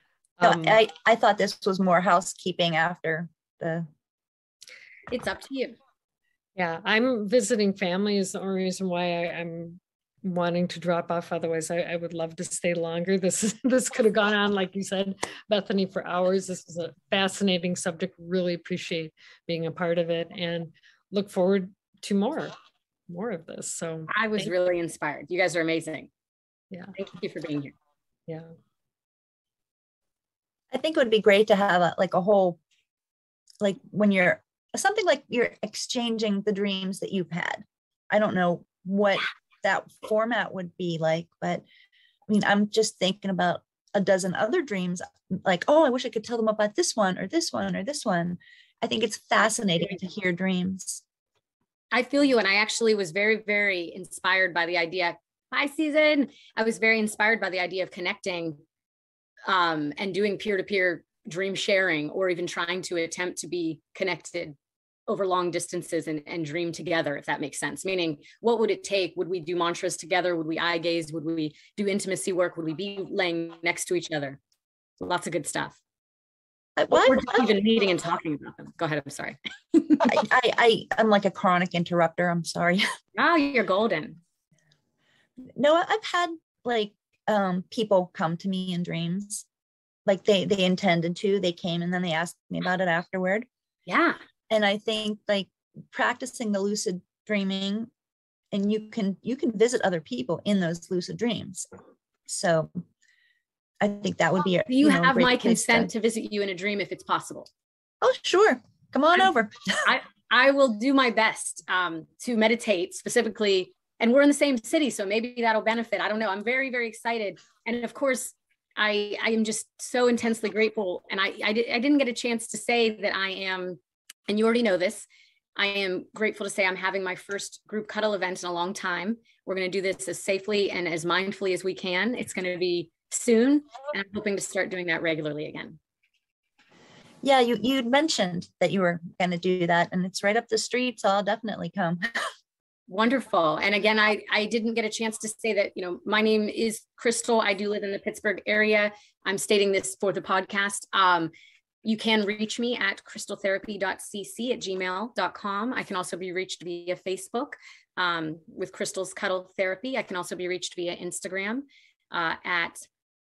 Um, I, I thought this was more housekeeping after the, It's up to you. Yeah, I'm visiting family is the only reason why I, I'm wanting to drop off. Otherwise, I, I would love to stay longer. This this could have gone on, like you said, Bethany, for hours. This is a fascinating subject. Really appreciate being a part of it and look forward to more, more of this. So I was Thank- really inspired. You guys are amazing. Yeah. Thank you for being here. yeah, I think it would be great to have a, like a whole, like when you're, something like you're exchanging the dreams that you've had. I don't know what that format would be like, but I mean, I'm just thinking about a dozen other dreams, like, oh, I wish I could tell them about this one or this one or this one. I think it's fascinating to hear dreams. I feel you. And I actually was very, very inspired by the idea. Hi, season. I was very inspired by the idea of connecting um, and doing peer to peer dream sharing or even trying to attempt to be connected over long distances and, and dream together, if that makes sense. Meaning, what would it take? Would we do mantras together? Would we eye gaze? Would we do intimacy work? Would we be laying next to each other? Lots of good stuff. I, well, We're just even meeting and talking about them. Go ahead. I'm sorry. I, I, I, I'm like a chronic interrupter. I'm sorry. Oh, you're golden. no i've had like um people come to me in dreams like they they intended to they came and then they asked me about it afterward Yeah. And i think like practicing the lucid dreaming and you can you can visit other people in those lucid dreams so i think that would be a Do you, know, have my consent to visit you in a dream if it's possible? oh sure come on over I will do my best um, to meditate specifically. And we're in the same city, so maybe that'll benefit. I don't know. I'm very, very excited. And of course, I, I am just so intensely grateful. And I, I, di- I didn't get a chance to say that I am, and you already know this, I am grateful to say I'm having my first group cuddle event in a long time. We're going to do this as safely and as mindfully as we can. It's going to be soon. And I'm hoping to start doing that regularly again. yeah you you'd mentioned that you were going to do that and it's right up the street so i'll definitely come Wonderful. And again, I, I didn't get a chance to say that, you know, my name is Crystal. I do live in the Pittsburgh area. I'm stating this for the podcast. Um, you can reach me at crystaltherapy.cc at gmail.com. I can also be reached via Facebook um, with Crystal's Cuddle Therapy. I can also be reached via Instagram uh, at